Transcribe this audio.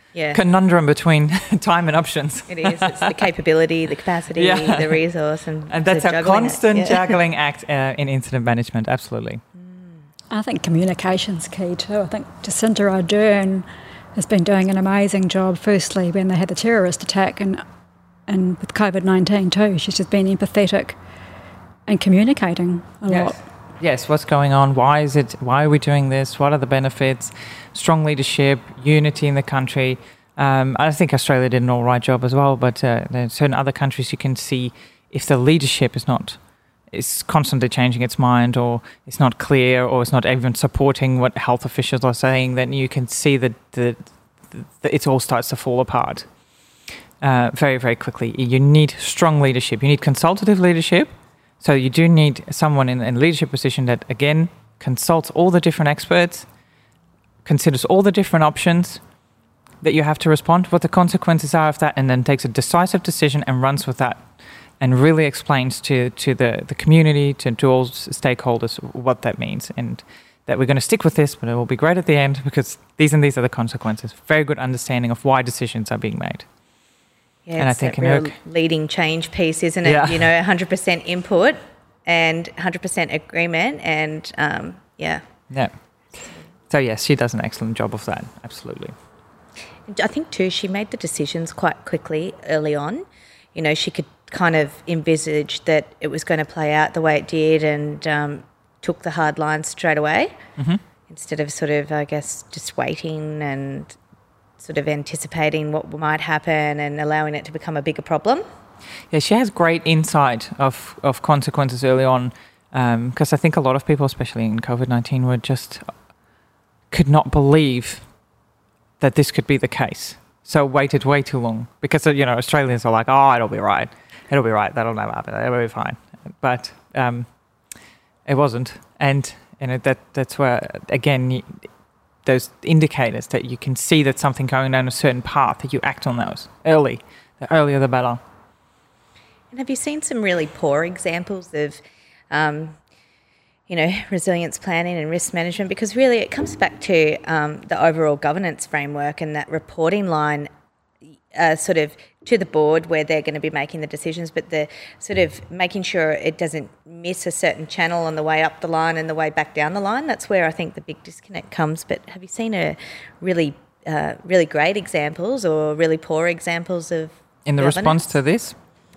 yeah. conundrum between time and options. It is. It's the capability, the capacity, yeah. the resource, and, and that's a constant. Yeah. juggling act uh, in incident management. Absolutely. I think communication's key too. I think Jacinda Ardern has been doing an amazing job. Firstly, when they had the terrorist attack, and and with COVID nineteen too, she's just been empathetic and communicating a yes. lot. Yes, what's going on? Why is it? Why are we doing this? What are the benefits? Strong leadership, unity in the country. Um, I think Australia did an all right job as well, but uh, certain other countries you can see if the leadership is not is constantly changing its mind or it's not clear or it's not even supporting what health officials are saying, then you can see that the, it all starts to fall apart uh, very, very quickly. You need strong leadership. You need consultative leadership. So you do need someone in, in a leadership position that, again, consults all the different experts, considers all the different options that you have to respond, what the consequences are of that, and then takes a decisive decision and runs with that and really explains to, to the, the community, to, to all stakeholders what that means and that we're going to stick with this, but it will be great at the end because these and these are the consequences. Very good understanding of why decisions are being made. Yeah, and I think real leading change piece, isn't it? Yeah. You know, 100% input and 100% agreement, and um, yeah. Yeah. So yes, she does an excellent job of that. Absolutely. I think too, she made the decisions quite quickly early on. You know, she could kind of envisaged that it was going to play out the way it did, and um, took the hard line straight away mm-hmm. instead of sort of, I guess, just waiting and sort of anticipating what might happen and allowing it to become a bigger problem. Yeah, she has great insight of, of consequences early on because um, I think a lot of people, especially in COVID 19, were just could not believe that this could be the case. So waited way too long because, you know, Australians are like, oh, it'll be right. It'll be right. That'll never happen. It'll be fine. But um, it wasn't. And, you know, that, that's where, again, those indicators that you can see that something going down a certain path that you act on those early. The earlier, the better. And have you seen some really poor examples of, um, you know, resilience planning and risk management? Because really, it comes back to um, the overall governance framework and that reporting line, uh, sort of to the board where they're going to be making the decisions, but the sort of making sure it doesn't miss a certain channel on the way up the line and the way back down the line. That's where I think the big disconnect comes. But have you seen a really, uh, really great examples or really poor examples of in the governance? response to this?